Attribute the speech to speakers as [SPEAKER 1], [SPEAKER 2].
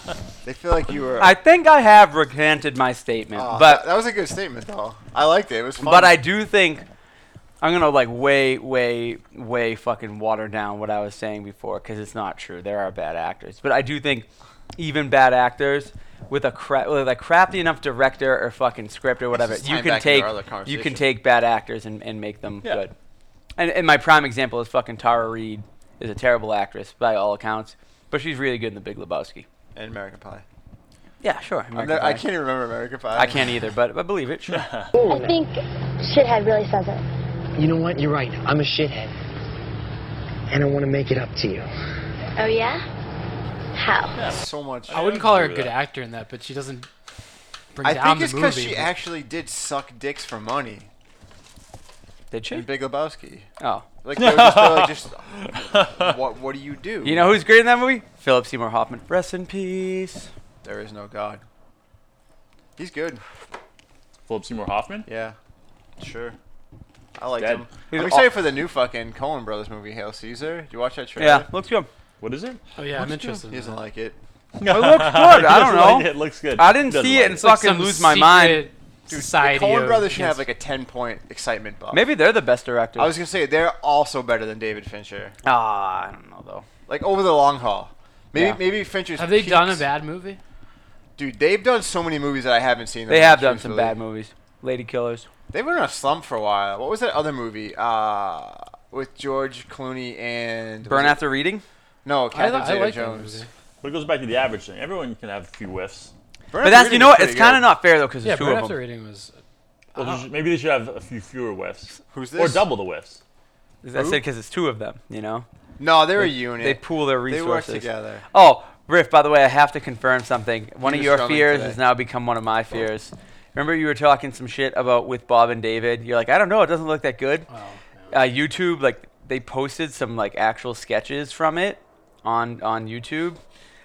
[SPEAKER 1] they feel like you were.
[SPEAKER 2] I think I have recanted my statement,
[SPEAKER 1] Aw, that,
[SPEAKER 2] but
[SPEAKER 1] that was a good statement though. I liked it. It was fun.
[SPEAKER 2] but I do think I'm gonna like way way way fucking water down what I was saying before because it's not true. There are bad actors, but I do think even bad actors with a cra- with a crappy enough director or fucking script or whatever,
[SPEAKER 1] just
[SPEAKER 2] you
[SPEAKER 1] tying
[SPEAKER 2] can
[SPEAKER 1] back into
[SPEAKER 2] take
[SPEAKER 1] our other
[SPEAKER 2] you
[SPEAKER 1] conversation.
[SPEAKER 2] can take bad actors and, and make them
[SPEAKER 3] Yeah.
[SPEAKER 2] good. And, and my prime example is fucking Tara Reid is a terrible actress by all accounts, but she's really good in The Big Lebowski.
[SPEAKER 1] and American Pie.
[SPEAKER 2] Yeah, sure.
[SPEAKER 1] I've
[SPEAKER 2] American
[SPEAKER 1] never- I
[SPEAKER 2] Pie.
[SPEAKER 1] can't even remember American Pie.
[SPEAKER 2] I can't either, but I believe it. Sure.
[SPEAKER 4] I think shithead really says it.
[SPEAKER 5] You know what? You're right. I'm a shithead. And I want to make it up to you.
[SPEAKER 4] Oh yeah? How?
[SPEAKER 1] so much.
[SPEAKER 6] I wouldn't call her a
[SPEAKER 3] agree
[SPEAKER 6] good
[SPEAKER 3] with that.
[SPEAKER 6] actor in that, but she doesn't bring
[SPEAKER 1] I
[SPEAKER 6] down
[SPEAKER 1] think it's
[SPEAKER 6] the
[SPEAKER 1] because
[SPEAKER 6] movie.
[SPEAKER 1] she actually did suck dicks for money
[SPEAKER 2] Did she?
[SPEAKER 1] in Big Lebowski.
[SPEAKER 2] Oh.
[SPEAKER 1] Like they were just, they were like, just what? What do you do?
[SPEAKER 2] You know who's great in that movie? Philip Seymour Hoffman. Rest in peace.
[SPEAKER 1] there is no God. He's good.
[SPEAKER 3] Philip Seymour Hoffman.
[SPEAKER 1] Yeah, sure. I liked
[SPEAKER 3] Dead.
[SPEAKER 1] him.
[SPEAKER 2] He's
[SPEAKER 1] I'm
[SPEAKER 2] aw-
[SPEAKER 1] excited for the new fucking Coen Brothers movie, Hail Caesar. Did you watch that trailer?
[SPEAKER 2] Yeah, looks good.
[SPEAKER 3] What is it?
[SPEAKER 6] oh yeah, I'm interested.
[SPEAKER 1] He
[SPEAKER 6] In
[SPEAKER 1] doesn't
[SPEAKER 6] that.
[SPEAKER 1] like it.
[SPEAKER 3] It looks good.
[SPEAKER 2] good, I don't know.
[SPEAKER 3] it looks good.
[SPEAKER 2] I didn't
[SPEAKER 3] Doesn't
[SPEAKER 2] see it
[SPEAKER 3] like
[SPEAKER 2] and
[SPEAKER 6] It's like
[SPEAKER 2] fucking
[SPEAKER 6] some
[SPEAKER 2] lose my mind.
[SPEAKER 6] secret
[SPEAKER 1] The
[SPEAKER 6] Society.
[SPEAKER 1] Coen
[SPEAKER 6] of-
[SPEAKER 1] Brothers should have
[SPEAKER 6] yes.
[SPEAKER 1] like a 10 point excitement buff.
[SPEAKER 2] Maybe they're the best directors.
[SPEAKER 1] I was gonna say they're also better than David Fincher.
[SPEAKER 2] ah, I don't know though.
[SPEAKER 1] Like over the long haul. Maybe
[SPEAKER 2] Yeah.
[SPEAKER 1] maybe Fincher's.
[SPEAKER 6] Have they done a
[SPEAKER 1] peaks-
[SPEAKER 6] bad movie?
[SPEAKER 1] Dude, they've done so many movies that I haven't seen.
[SPEAKER 2] They
[SPEAKER 1] them,
[SPEAKER 2] have done some
[SPEAKER 1] truthfully.
[SPEAKER 2] bad movies. Lady Killers.
[SPEAKER 1] They've been in a slump for a while. What was that other movie? Uh, with George Clooney and
[SPEAKER 2] Burn
[SPEAKER 1] was it-
[SPEAKER 2] After Reading.
[SPEAKER 1] No,
[SPEAKER 6] I,
[SPEAKER 1] Catherine
[SPEAKER 6] li- I like that
[SPEAKER 1] Zeta-Jones.
[SPEAKER 6] movie.
[SPEAKER 3] But it goes back to the average thing. Everyone can have a few whiffs.
[SPEAKER 1] Burn
[SPEAKER 2] But
[SPEAKER 1] After
[SPEAKER 2] that's you
[SPEAKER 1] Reading
[SPEAKER 2] know
[SPEAKER 1] is
[SPEAKER 2] what?
[SPEAKER 1] pretty
[SPEAKER 2] It's kind
[SPEAKER 1] good.
[SPEAKER 2] of not fair though because
[SPEAKER 6] Yeah,
[SPEAKER 2] there's two
[SPEAKER 6] Burn
[SPEAKER 2] of
[SPEAKER 6] After
[SPEAKER 2] them.
[SPEAKER 6] Reading was.
[SPEAKER 3] Well,
[SPEAKER 6] Uh-huh.
[SPEAKER 3] they should- maybe they should have a few fewer whiffs.
[SPEAKER 1] Who's
[SPEAKER 3] Or
[SPEAKER 1] this?
[SPEAKER 3] double the whiffs.
[SPEAKER 2] I said because it's two of them. You know,
[SPEAKER 1] No, they're a unit.
[SPEAKER 2] they pool their
[SPEAKER 1] They work
[SPEAKER 2] resources.
[SPEAKER 1] together.
[SPEAKER 2] Oh, Riff. By the way, I have to confirm something. One of
[SPEAKER 1] He was
[SPEAKER 2] your
[SPEAKER 1] struggling
[SPEAKER 2] fears
[SPEAKER 1] today.
[SPEAKER 2] has now become one of my fears. Remember you were talking some shit about with Bob and David. You're like, I don't know, it doesn't look that good.
[SPEAKER 1] Oh,
[SPEAKER 2] uh, YouTube like they posted some like actual sketches from it on on YouTube.